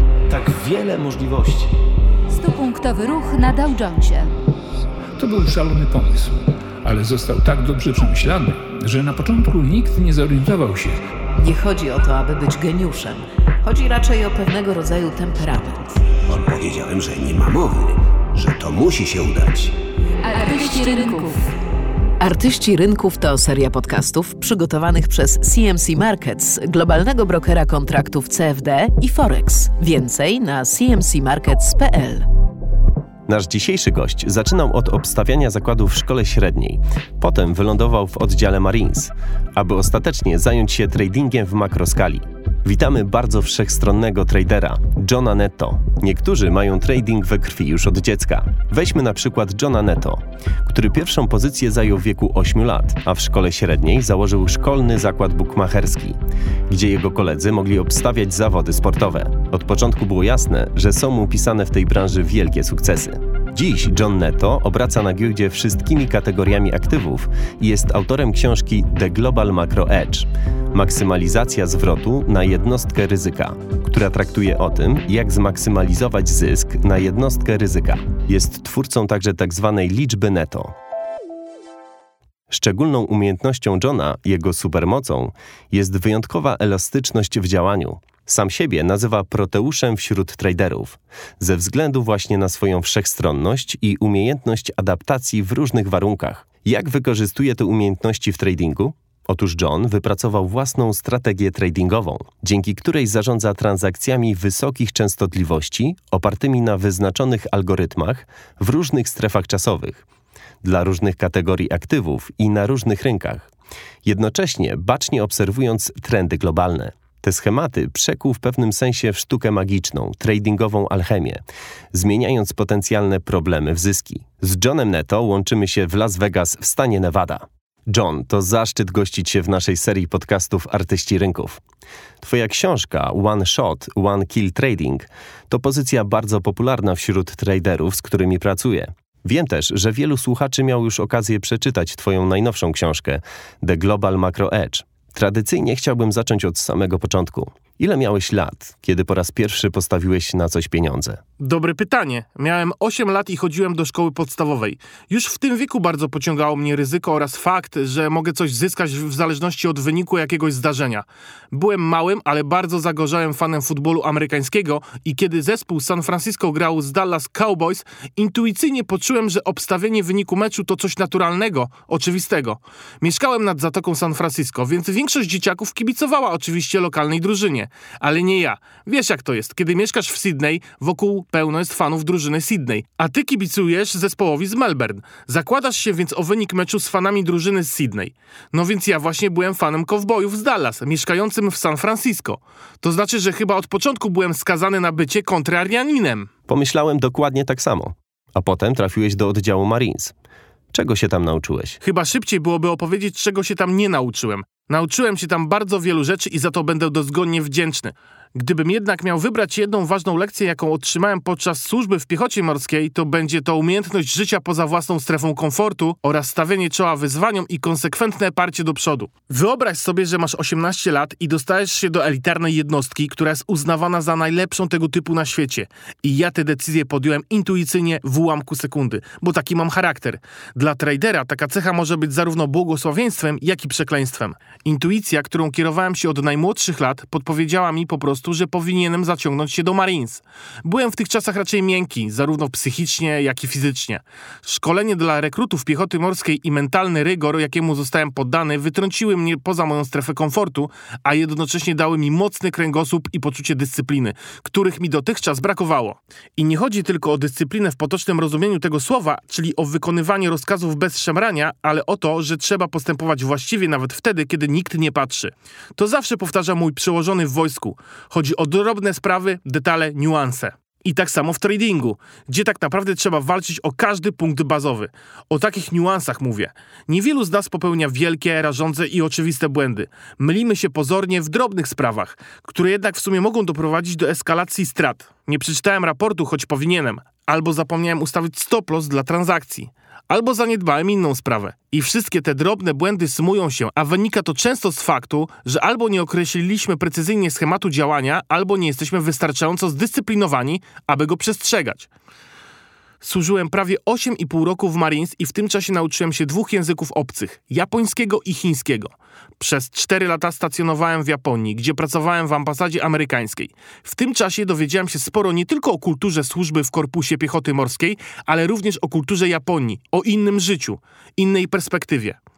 Tak wiele możliwości. Stupunktowy ruch na Dow Jonesie. To był szalony pomysł, ale został tak dobrze przemyślany, że na początku nikt nie zorientował się, Nie chodzi o to, aby być geniuszem. Chodzi raczej o pewnego rodzaju temperament. Odpowiedziałem, że nie ma mowy, że to musi się udać. Artyści rynków. Artyści Rynków to seria podcastów przygotowanych przez CMC Markets, globalnego brokera kontraktów CFD i Forex. Więcej na cmcmarkets.pl. Nasz dzisiejszy gość zaczynał od obstawiania zakładów w szkole średniej. Potem wylądował w oddziale Marines, aby ostatecznie zająć się tradingiem w makroskali. Witamy bardzo wszechstronnego tradera, Johna Netto. Niektórzy mają trading we krwi już od dziecka. Weźmy na przykład Johna Netto, który pierwszą pozycję zajął w wieku 8 lat, a w szkole średniej założył szkolny zakład bukmacherski, gdzie jego koledzy mogli obstawiać zawody sportowe. Od początku było jasne, że są mu pisane w tej branży wielkie sukcesy. Dziś John Netto obraca na giełdzie wszystkimi kategoriami aktywów i jest autorem książki The Global Macro Edge maksymalizacja zwrotu na jednostkę ryzyka, która traktuje o tym, jak zmaksymalizować zysk na jednostkę ryzyka. Jest twórcą także tzw. liczby netto. Szczególną umiejętnością Johna, jego supermocą, jest wyjątkowa elastyczność w działaniu. Sam siebie nazywa proteuszem wśród traderów, ze względu właśnie na swoją wszechstronność i umiejętność adaptacji w różnych warunkach. Jak wykorzystuje te umiejętności w tradingu? Otóż John wypracował własną strategię tradingową, dzięki której zarządza transakcjami wysokich częstotliwości opartymi na wyznaczonych algorytmach w różnych strefach czasowych, dla różnych kategorii aktywów i na różnych rynkach, jednocześnie bacznie obserwując trendy globalne. Te schematy przekuł w pewnym sensie w sztukę magiczną, tradingową alchemię, zmieniając potencjalne problemy w zyski. Z Johnem Netto łączymy się w Las Vegas w stanie Nevada. John, to zaszczyt gościć się w naszej serii podcastów Artyści Rynków. Twoja książka One Shot, One Kill Trading to pozycja bardzo popularna wśród traderów, z którymi pracuję. Wiem też, że wielu słuchaczy miało już okazję przeczytać Twoją najnowszą książkę The Global Macro Edge. Tradycyjnie chciałbym zacząć od samego początku. Ile miałeś lat, kiedy po raz pierwszy postawiłeś na coś pieniądze? Dobre pytanie. Miałem 8 lat i chodziłem do szkoły podstawowej. Już w tym wieku bardzo pociągało mnie ryzyko oraz fakt, że mogę coś zyskać w zależności od wyniku jakiegoś zdarzenia. Byłem małym, ale bardzo zagorzałym fanem futbolu amerykańskiego i kiedy zespół San Francisco grał z Dallas Cowboys, intuicyjnie poczułem, że obstawienie wyniku meczu to coś naturalnego, oczywistego. Mieszkałem nad Zatoką San Francisco, więc większość dzieciaków kibicowała oczywiście lokalnej drużynie, ale nie ja. Wiesz jak to jest, kiedy mieszkasz w Sydney, wokół pełno jest fanów drużyny Sydney, a ty kibicujesz zespołowi z Melbourne. Zakładasz się więc o wynik meczu z fanami drużyny z Sydney. No więc ja właśnie byłem fanem kowbojów z Dallas, mieszkającym w San Francisco. To znaczy, że chyba od początku byłem skazany na bycie kontrarianinem. Pomyślałem dokładnie tak samo. A potem trafiłeś do oddziału Marines. Czego się tam nauczyłeś? Chyba szybciej byłoby opowiedzieć, czego się tam nie nauczyłem. Nauczyłem się tam bardzo wielu rzeczy i za to będę dozgonnie wdzięczny. Gdybym jednak miał wybrać jedną ważną lekcję, jaką otrzymałem podczas służby w piechocie morskiej, to będzie to umiejętność życia poza własną strefą komfortu oraz stawianie czoła wyzwaniom i konsekwentne parcie do przodu. Wyobraź sobie, że masz 18 lat i dostajesz się do elitarnej jednostki, która jest uznawana za najlepszą tego typu na świecie. I ja tę decyzję podjąłem intuicyjnie w ułamku sekundy, bo taki mam charakter. Dla tradera taka cecha może być zarówno błogosławieństwem, jak i przekleństwem. Intuicja, którą kierowałem się od najmłodszych lat, podpowiedziała mi po prostu, że powinienem zaciągnąć się do Marines. Byłem w tych czasach raczej miękki, zarówno psychicznie, jak i fizycznie. Szkolenie dla rekrutów piechoty morskiej i mentalny rygor, jakiemu zostałem poddany, wytrąciły mnie poza moją strefę komfortu, a jednocześnie dały mi mocny kręgosłup i poczucie dyscypliny, których mi dotychczas brakowało. I nie chodzi tylko o dyscyplinę w potocznym rozumieniu tego słowa, czyli o wykonywanie rozkazów bez szemrania, ale o to, że trzeba postępować właściwie nawet wtedy, kiedy nikt nie patrzy. To zawsze powtarza mój przełożony w wojsku. Chodzi o drobne sprawy, detale, niuanse. I tak samo w tradingu, gdzie tak naprawdę trzeba walczyć o każdy punkt bazowy. O takich niuansach mówię. Niewielu z nas popełnia wielkie, rażące i oczywiste błędy. Mylimy się pozornie w drobnych sprawach, które jednak w sumie mogą doprowadzić do eskalacji strat. Nie przeczytałem raportu, choć powinienem, albo zapomniałem ustawić stop loss dla transakcji albo zaniedbałem inną sprawę. I wszystkie te drobne błędy sumują się, a wynika to często z faktu, że albo nie określiliśmy precyzyjnie schematu działania, albo nie jesteśmy wystarczająco zdyscyplinowani, aby go przestrzegać. Służyłem prawie 8,5 roku w Marines i w tym czasie nauczyłem się dwóch języków obcych japońskiego i chińskiego. Przez 4 lata stacjonowałem w Japonii, gdzie pracowałem w ambasadzie amerykańskiej. W tym czasie dowiedziałem się sporo nie tylko o kulturze służby w Korpusie Piechoty Morskiej, ale również o kulturze Japonii, o innym życiu, innej perspektywie.